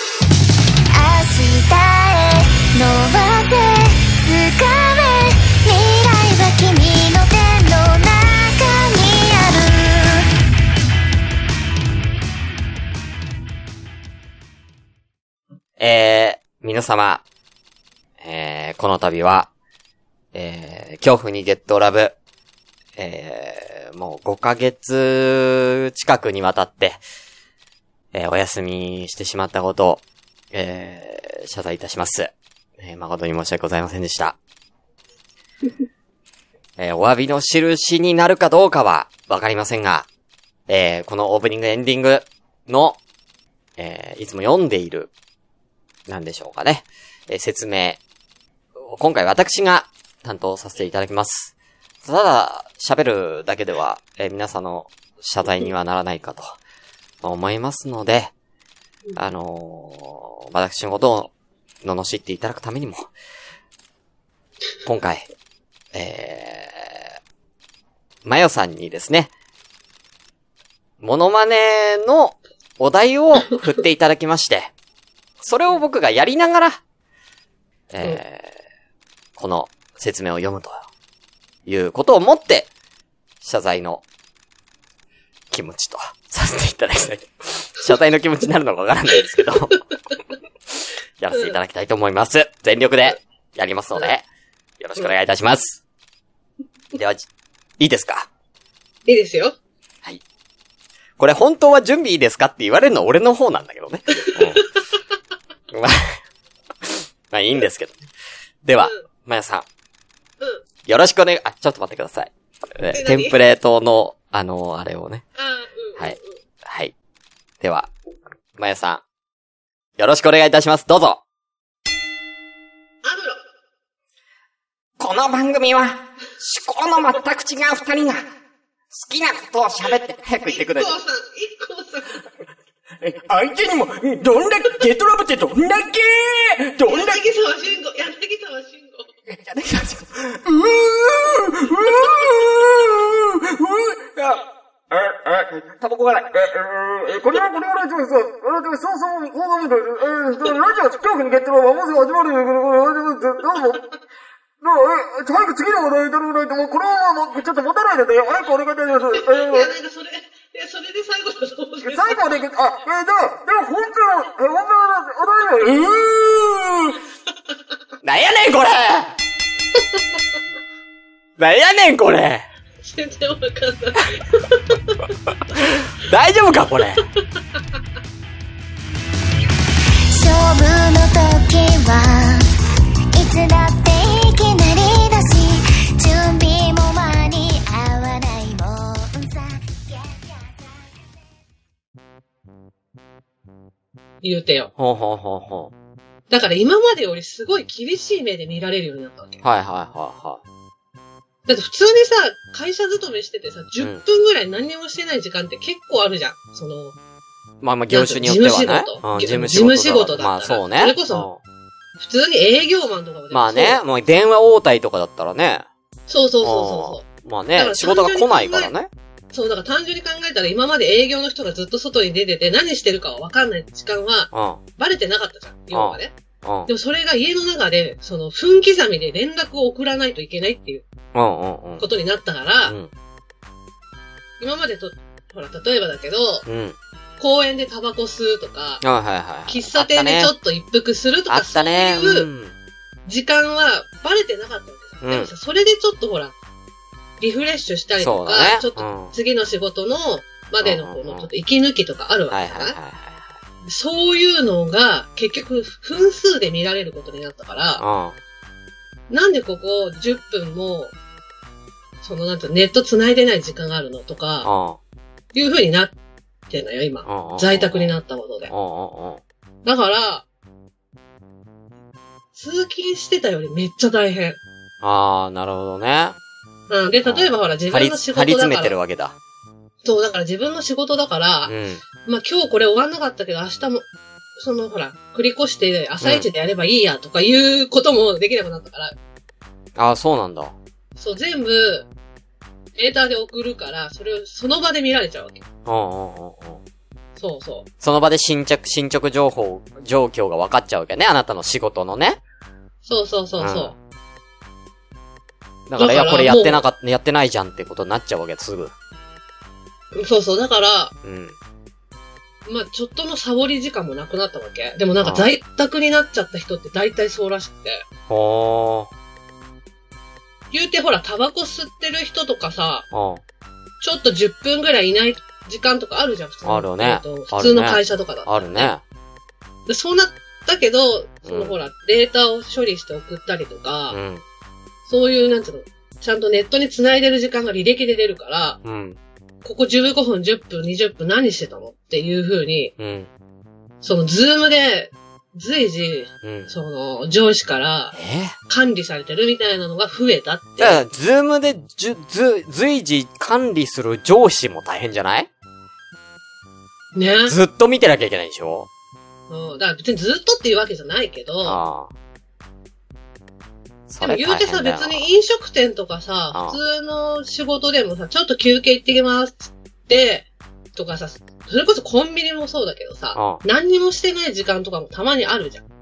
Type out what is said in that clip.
掴め未来は君の手の中にあるえー、皆様、えー、この度は、えー、恐怖にゲットラブ、えー、もう5ヶ月近くにわたって、えー、お休みしてしまったことを、えー、謝罪いたします。えー、誠に申し訳ございませんでした。えー、お詫びの印になるかどうかは、わかりませんが、えー、このオープニングエンディングの、えー、いつも読んでいるなんでしょうかね。えー説明。今回私が担当させていただきます。ただ、喋るだけでは、えー皆さんの謝罪にはならないかと、まあ思いますので、あのー私のことを罵っていただくためにも、今回、えー、まよさんにですね、モノマネのお題を振っていただきまして、それを僕がやりながら、えーこの説明を読むということをもって、謝罪の気持ちとさせていただきたい。謝罪の気持ちになるのかわからないですけど、やらせていただきたいと思います。全力でやりますので、よろしくお願いいたします。では、じいいですかいいですよ。これ本当は準備いいですかって言われるのは俺の方なんだけどね。うん、まあ、まあいいんですけど。では、まやさん。うんよろしくお願い、あ、ちょっと待ってください。ええ何テンプレートの、あの、あれをね。あうん。はい。はい。では、まやさん。よろしくお願いいたします。どうぞ。アムロ。この番組は、思考の全く違う二人が、好きなことを喋って、早く言ってください。 IKKO さん、IKKO さん。相手にも、どんだけ、ゲトラブってどんだけどんだけ柳沢慎吾、柳沢慎吾。うーうーうーうーあ、あ、あ、タバコがない。え、え、これは、これは、そうそう、そうそう、こういうこと、え、ラジオ、恐怖にゲットラブはもうすぐ始まるよ、どうも。どうも、早く次の話題いただかないと、もうこれはもう、ちょっと持たないので、早くお願いいたします。いや、なんかそれ、いや、それで最後だと思うけど。最後で、あ、えー、でも、でも、本当は、え、本当は、お題は、うーなんやねんこ れなんやねんこれ全然わかんない。大丈夫かこれ勝負の時はいつだっていきなりだし準備も間に合わないもんさ言うてよ。ほうほうほうほう。だから今までよりすごい厳しい目で見られるようになったわけ。はいはいはいはい。だって普通にさ、会社勤めしててさ、10分ぐらい何にもしてない時間って結構あるじゃん。その、まあまあ業種によってはなんねか事うん務仕。事事務仕事だったらまあそうね。それこそ普通に営業マンとかもうでんまあね、。もう電話応対とかだったらね。そうそうそうそうそう。うんまあだかね、ら仕事が来ないからね。そう、だから単純に考えたら今まで営業の人がずっと外に出てて何してるかは分かんない時間はうん。バレてなかったじゃん、今まで。うん。でもそれが家の中で、その分刻みで連絡を送らないといけないっていううんうんうん。ことになったから、うん。今までと、ほら、例えばだけど、うん。公園でタバコ吸うとか、はいはいはい。喫茶店でちょと。っと一服するとあか、ったね。そうう。いうん時間はバレてなかったわけじうゃん。んでもさ、それでちょっとほら、リフレッシュしたりそとうか、だね。ちょっうとん次の仕事のまでのこうんうんうのんちょっと息抜きとかあるわはけいじはゃいなはいいはい。そういうのが結局分数で見られることになったから、うん。なんでここ10分も、そのなんてネット繋いでない時間があるのとか、ういう風になってんのよ、今。ん。うん。在宅にっなったことでう。んうんうん。だから、通勤してたよりめっちゃ大変。ああ、なるほどね。うん。で、例えばほら自張り分の仕張り事だ詰めかてるら、わけだ。そう、だから自分の仕事だから、うん。まあ今日これ終わんなかったけど明日も、そのほら、繰り越して朝一でやればいいやとかいうこともできなくなったから、ああ、そうなんだ。そう、全部、データで送るから、それをその場で見られちゃうわけ。うんうんうんうん。そうそう。その場で進捗、進捗情報、状況が分かっちゃうわけね。あなたの仕事のね。そうそうそうそう。だから、いだや、からこれやってなかった、やってないじゃんってことになっちゃうわけ、すぐ。そうそう。だから、うん。まあちょっとのサボり時間もなくなったわけ。でもなんか在宅になっちゃった人って大体そうらしくて。ほ言うてほら、タバコ吸ってる人とかさ、ー。うん。ちょっと10分ぐらいいない時間とかあるじゃん、普通のあるねえっと普通の会社とかだとあるね。でそうなったけど、そのうんほら、データを処理して送ったりとか、うん。そういう、なんていうの、ちゃんとネットに繋いでる時間が履歴で出るから、うん。ここ15分、10分、20分何してたのっていう風に、うん。そのズームで、随時、うん。その、上司からえ管理されてるみたいなのが増えたっじゃて。あ、ズームでじゅ、ず、随時管理する上司も大変じゃないね。ずっと見てなきゃいけないでしょうん。だから別にずっとっていうわけじゃないけど、ああ。でそもれ言うてさ、大変だよ別に飲食店とかさあ、普通の仕事でもさ、ちょっと休憩行ってきますって、とかさ、それこそコンビニもそうだけどさ、う何にもしてない時間とかもたまにあるじゃ